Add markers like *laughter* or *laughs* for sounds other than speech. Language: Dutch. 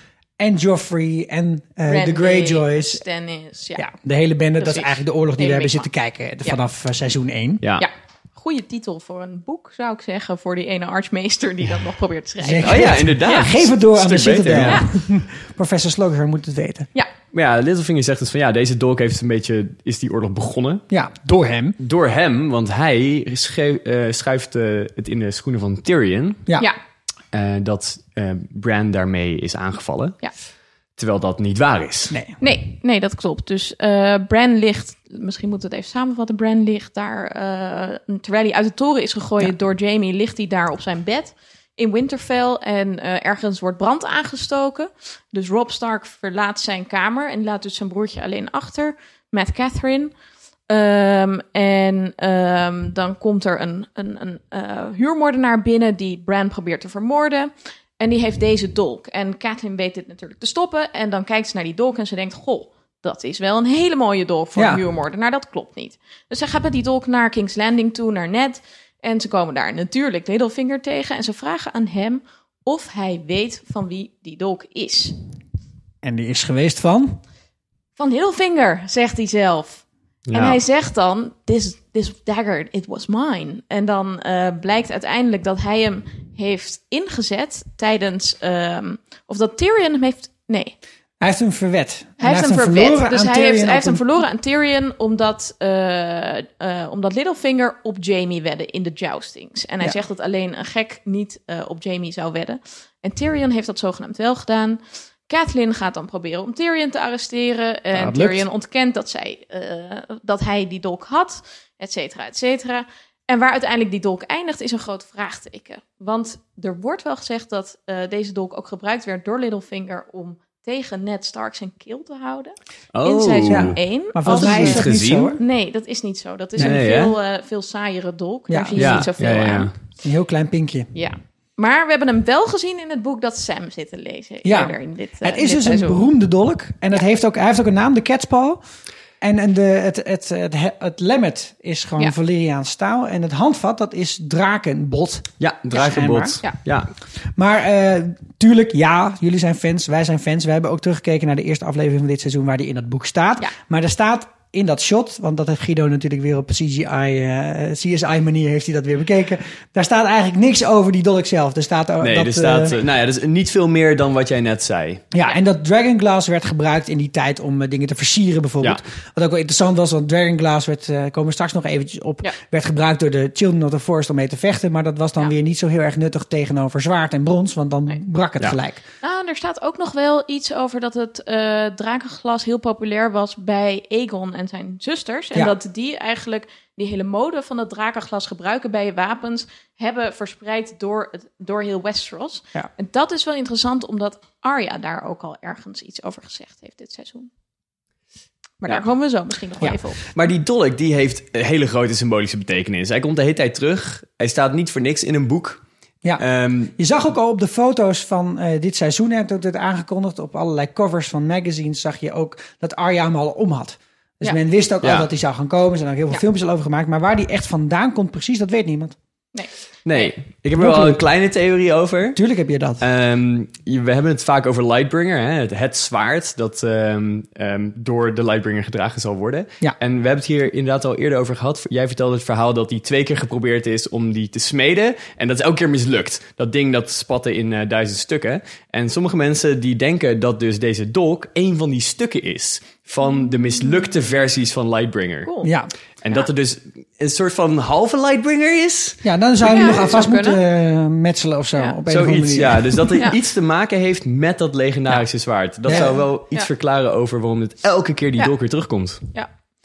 en Joffrey en eh Randy, de Greyjoys. Stannis, ja. Ja, ja. de hele bende. Dat is Precies. eigenlijk de oorlog die we Hele hebben zitten kijken Ja. vanaf eh, seizoen 1. Ja. Goede titel voor een boek, zou ik zeggen, voor die ene artsmeester die dat nog probeert te schrijven. Zeker. Oh ja, inderdaad. Ja, geef het door aan de Stuk beter, Citadel. ja. *laughs* Professor Slogger moet het weten. Ja, Maar ja, Littlefinger zegt dus van ja, deze dolk heeft een beetje, is die oorlog begonnen. Ja, door hem. Door hem, want hij schreef- eh, schuift eh, het in de schoenen van Tyrion. Ja. ja. ja. ja. eh, dat eh, Bran daarmee is aangevallen. Terwijl dat niet waar is. Nee. Nee, nee, dat klopt. Dus eh Bran ligt, misschien moeten we het even samenvatten. Bran ligt daar, eh, terwijl hij uit de toren is gegooid Ja. door Jamie, ligt hij daar op zijn bed in Winterfell. En eh, ergens wordt brand aangestoken. Dus Rob Stark verlaat zijn kamer en laat dus zijn broertje alleen achter met Catherine. Ehm, en ehm, dan komt er een, een, een eh, huurmoordenaar binnen die Bran probeert te vermoorden. En die heeft deze dolk. En Kathleen weet dit natuurlijk te stoppen. En dan kijkt ze naar die dolk en ze denkt: Goh, dat is wel een hele mooie dolk voor Ja. een huurmoordenaar. Dat klopt niet. Dus zij gaat met die dolk naar King's Landing toe, naar Ned. En ze komen daar natuurlijk Littlefinger tegen. En ze vragen aan hem of hij weet van wie die dolk is. En die is geweest van. Van Littlefinger, zegt hij zelf. En Ja. hij zegt dan, this, this dagger, it was mine. En dan eh, blijkt uiteindelijk dat hij hem heeft ingezet tijdens... ehm, of dat Tyrion hem heeft... Nee, Hij heeft hem verwet. En Hij heeft hem verwet. verloren Dus aan hij Tyrion heeft, hij op heeft hem een- verloren aan Tyrion omdat, eh, eh, omdat Littlefinger op Jamie wedde in de joustings. En hij Ja. zegt dat alleen een gek niet eh, op Jamie zou wedden. En Tyrion heeft dat zogenaamd wel gedaan. Catelyn gaat dan proberen om Tyrion te arresteren. En dat Nou, lukt. Tyrion ontkent dat, zij, eh, dat hij die dolk had, et cetera, et cetera. En waar uiteindelijk die dolk eindigt, is een groot vraagteken. Want er wordt wel gezegd dat eh, deze dolk ook gebruikt werd door Littlefinger om tegen Ned Stark zijn keel te houden. Oh. In Ja. seizoen 1. Maar volgens Als mij het is dat niet niet zo gezien- hoor. Nee, dat is niet zo. Dat is Nee, een hè? veel, eh, veel saaiere dolk. Ja. Daar zie je niet zoveel aan. Een heel klein pinkje. Ja. Maar we hebben hem wel gezien in het boek dat Sam zit te lezen. Ja. Eerder in dit, eh, Het dit is dus een seizoen. beroemde dolk. En het heeft ook, hij heeft ook een naam, de Catspaw. En, en de, het, het, het, het, lemmet is gewoon Ja. Valeriaans staal. En het handvat, dat is drakenbot. Ja, dragenbot. Ja. Ja. Maar eh, tuurlijk, ja, jullie zijn fans, wij zijn fans. Wij hebben ook teruggekeken naar de eerste aflevering van dit seizoen... waar die in dat boek staat. Ja. Maar er staat in dat shot, want dat heeft Guido natuurlijk weer op CGI, eh, CSI manier heeft hij dat weer bekeken. Daar staat eigenlijk niks over die dolk zelf. Er staat eh, Nee, dat, er staat... eh, eh, nou ja, dat is niet veel meer dan wat jij net zei. Ja, en dat Dragon Glass werd gebruikt in die tijd om eh, dingen te versieren bijvoorbeeld. Wat ook wel interessant was, want Dragon Glass werd, eh, komen we straks nog eventjes op, Ja. werd gebruikt door de Children of the Forest om mee te vechten. Maar dat was dan Ja. weer niet zo heel erg nuttig tegenover zwaard en brons, want dan Nee. brak het Ja. gelijk. Nou, er staat ook nog wel iets over dat het eh, drakenglas heel populair was bij Aegon en zijn zusters. En Ja. dat die eigenlijk die hele mode van het drakenglas gebruiken bij je wapens hebben verspreid door, het, door heel Westeros. Ja. En dat is wel interessant, omdat Arya daar ook al ergens iets over gezegd heeft dit seizoen. Maar Ja. daar komen we zo misschien nog wel Ja. even op. Maar die dolk, die heeft een hele grote symbolische betekenis. Hij komt de hele tijd terug. Hij staat niet voor niks in een boek. Ja. Ehm, Je zag ook al op de foto's van eh, dit seizoen, hè, toen het werd aangekondigd, op allerlei covers van magazines, zag je ook dat Arya hem al om had. Dus Ja. men wist ook al Ja. dat hij zou gaan komen. Er zijn ook heel veel Ja. filmpjes al over gemaakt. Maar waar die echt vandaan komt precies, dat weet niemand. Nee. nee, ik heb er wel een kleine theorie over. Tuurlijk heb je dat. Ehm, je- we hebben het vaak over Lightbringer, hè? Het, het zwaard dat ehm, ehm, door de Lightbringer gedragen zal worden. Ja. En we hebben het hier inderdaad al eerder over gehad. Jij vertelde het verhaal dat die twee keer geprobeerd is om die te smeden. En dat is elke keer mislukt. Dat ding dat spatte in eh, duizend stukken. En sommige mensen die denken dat dus deze dolk een van die stukken is. Van de mislukte versies van Lightbringer. Cool. ja. En dat er dus een soort van halve Lightbringer is. Ja, dan zou je Ja, hem nog dat aan zou vast moeten eh, metselen of zo. Ja. Op een of andere Zoiets, manier. ja. Dus dat het *laughs* Ja. iets te maken heeft met dat legendarische zwaard. Dat Ja. zou wel iets Ja. verklaren over waarom het elke keer die Ja. dolk weer terugkomt. Ja.